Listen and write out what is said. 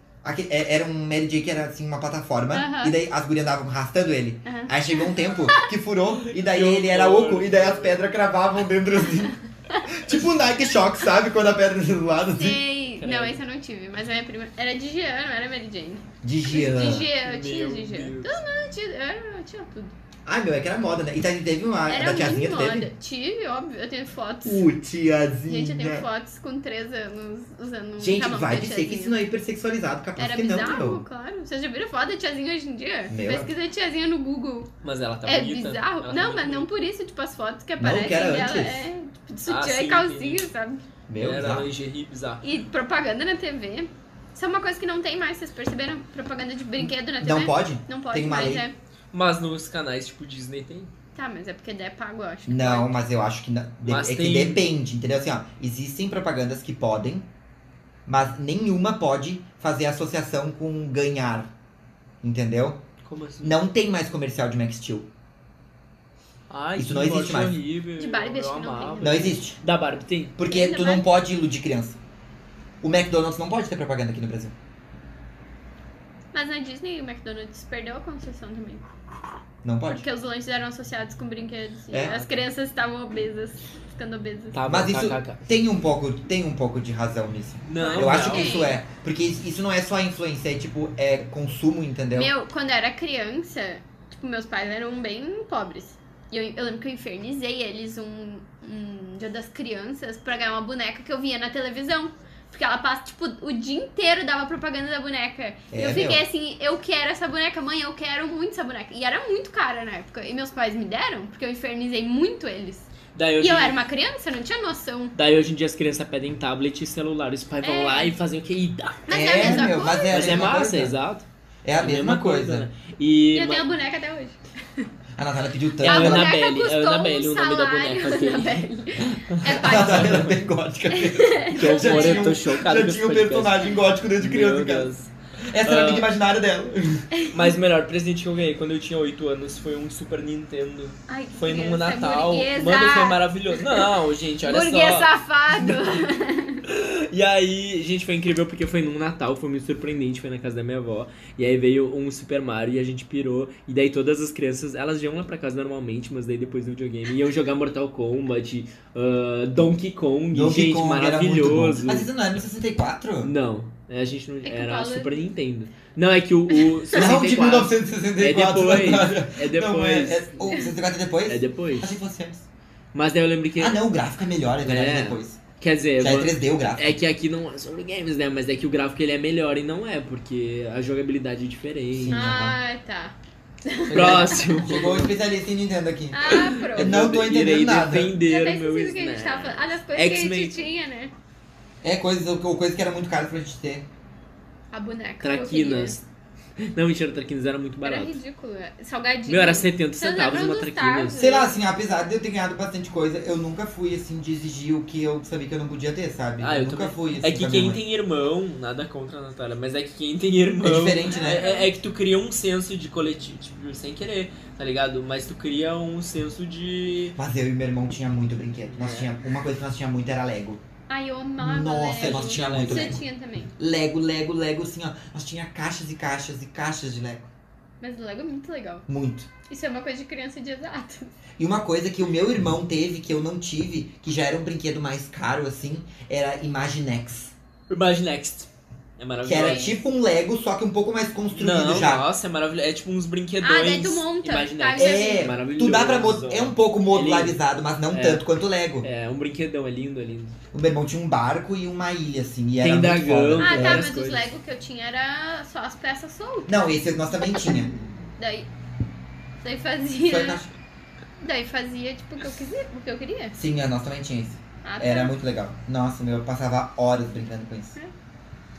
era um Mary J que era assim, uma plataforma, Aham. e daí as gurias andavam arrastando ele. Aham. Aí chegou um tempo que furou, e daí Que ele era horror. oco, e daí as pedras cravavam dentro assim. tipo o Nike Shock, sabe? Quando a pedra do lado assim. Sei. Credo. Não, esse eu não tive. Mas a minha prima... Era de Jean, não era Mary Jane. De Jean. De Jean, eu tinha Meu de Jean. Deus. Eu tinha, eu era- eu tinha tudo. Ai, meu, é que era moda, né? E daí teve uma. Era da tiazinha muito tu moda. teve? Tive, óbvio. Eu tenho fotos. O tiazinha. Gente, eu tenho fotos com 3 anos usando um né? Gente, camão vai da dizer que tiazinha. isso não é hipersexualizado, capaz Era que não, bizarro, meu. claro. Vocês já viram foto da tiazinha hoje em dia? Meu. Pesquisa tiazinha no Google. Mas ela tá é bonita. bizarro. Ela tá não, muito mas não bonita. por isso, tipo, as fotos que Não, aparecem que era dela antes. é tipo, de sutiã Ah, e sim, calcinha, entendi. sabe? Meu, Ela era bizarro. lingerie bizarro. E propaganda na TV. Isso é uma coisa que não tem mais, vocês perceberam? Propaganda de brinquedo na TV. Não pode? Não pode Tem uma mais, lei. é. Mas nos canais tipo Disney tem. Tá, mas é porque é pago, eu acho. que Não, mas eu acho que não. De- Mas é que tem- depende, entendeu? Assim, ó, existem propagandas que podem, mas nenhuma pode fazer associação com ganhar. Entendeu? Como assim? Não tem mais comercial de Max Steel. Ai, Isso que não existe morte mais. Horrível, De Barbie, eu acho que não amava. tem. Não existe. Da Barbie tem? Porque Ainda tu não pode iludir criança. O McDonald's não pode ter propaganda aqui no Brasil. Mas na Disney o McDonald's perdeu a concessão também. Não pode. Porque os lanches eram associados com brinquedos. E É. as crianças estavam obesas, ficando obesas. Tá, Mas bom, isso kkk. tem um pouco, tem um pouco de razão nisso. Não, Eu acho não. que isso é. Porque isso isso não é só influência, é tipo, é consumo, entendeu? Meu, quando eu era criança, tipo, meus pais eram bem pobres. E eu, eu lembro que eu infernizei eles um, um dia das crianças pra ganhar uma boneca que eu via na televisão. Porque ela passa, tipo, o dia inteiro dava propaganda da boneca. E É, eu fiquei meu. assim, eu quero essa boneca, mãe, eu quero muito essa boneca. E era muito cara na época. E meus pais me deram, porque eu infernizei muito eles. Daí E hoje, eu em- era uma criança, eu não tinha noção. daí hoje em dia as crianças pedem tablet e celular. Os pais vão É. lá e fazem o que? E dá. Mas é, a mesma coisa. mas é a Mas é mesma massa, coisa. exato. É a mesma coisa. né? E E, eu ma- tenho a boneca até hoje. A Natália pediu tanto. E a Então, Ana boneca Belle, custou Ana Belle, um o nome da salário, boneca, ok. Ana Belle. É A parte. Natália bem gótica. que horror, tinha eu tô um- chocado Já tinha um com esse podcast. personagem gótico desde criança, Meu cara. Deus. Essa era a Ah. vida imaginária dela. Mas o melhor presente que eu ganhei quando eu tinha 8 anos foi um Super Nintendo. Ai, que Foi num criança Natal. burguesa. Mano, foi maravilhoso. Não, gente, olha Burguês só. safado. E aí, gente, foi incrível porque foi num Natal, foi muito surpreendente, foi na casa da minha avó. E aí veio um Super Mario e a gente pirou. E daí todas as crianças, elas iam lá pra casa normalmente, mas daí depois do videogame iam jogar Mortal Kombat, ah, Donkey Kong, gente, maravilhoso. Mas isso não é era no 64? Não, a gente não. É que o era Paulo- Super Nintendo. Não, é que o. o 64, Não, tipo, de é 1964. Natália. depois. É Não, é, depois. é, o 64 é depois? É depois. Achei que fosse antes. Mas daí eu lembro que. Ah, não, o gráfico é melhor, é verdade, É. depois. Quer dizer, Já é eu vou- 3D o gráfico. é que aqui não é sobre games, né? Mas é que o gráfico ele é melhor e não é, porque a jogabilidade é diferente. Sim. Ah, tá. É, Próximo. Chegou um especialista em Nintendo aqui. Ah, Eu pronto. não tô entendendo Irei nada. Já defender até o É meu esqueci do que a gente tava snack. falando. Ah, das coisas que a X-Men. gente tinha, né? É coisa, ou coisa que era muito cara pra gente ter. A boneca. que eu Traquinas. Não, mentira, traquinas era muito queria. Era barato. ridículo. Salgadinho. Meu, era 70 Vocês centavos lembram uma dos traquinas. Tazos? Sei lá, assim, apesar de eu ter ganhado bastante coisa, eu nunca fui, assim, de exigir o que eu sabia que eu não podia ter, sabe? Ah, eu nunca também. fui, assim, É que pra quem minha mãe. tem irmão, nada contra a Natália, mas é que quem tem irmão. É diferente, né? É, é- é que tu cria um senso de coletivo, tipo, sem querer, tá ligado? Mas tu cria um senso de. Mas eu e meu irmão tinha muito brinquedo. Nós É. tinha, uma coisa que nós tinha muito era Lego. Ai, eu amava. Nossa, Lego. nós tinha muito Você Lego. tinha também. Lego, Lego, Lego, assim, ó. Nós tinha caixas e caixas e caixas de Lego. Mas o Lego é muito legal. Muito. Isso é uma coisa de criança de exato. E uma coisa que o meu irmão teve, que eu não tive, que já era um brinquedo mais caro, assim, era Imaginex. Imagine Next. É Que era maravilhoso. tipo um Lego, só que um pouco mais construído Não, já. nossa, é maravilhoso. É tipo uns brinquedões. Ah, daí tu monta, Imagine faz Next. assim. É, maravilhoso. Tu dá pra mo- É um pouco modularizado, mas não É. tanto quanto o Lego. É, um brinquedão, é lindo, é lindo. O meu irmão tinha um barco e uma ilha, assim, e era Tem muito dragão. né? foda. Ah, tá, várias mas os coisas. Lego que eu tinha era só as peças soltas. Não, esse nós também tinha. Daí. Daí Só fazia. caixa- Daí fazia, tipo, o que eu quisia, o que eu queria. Sim, é, nós também tinha esse. Ah, tá. Era muito legal. Nossa, meu, eu passava horas brincando com isso.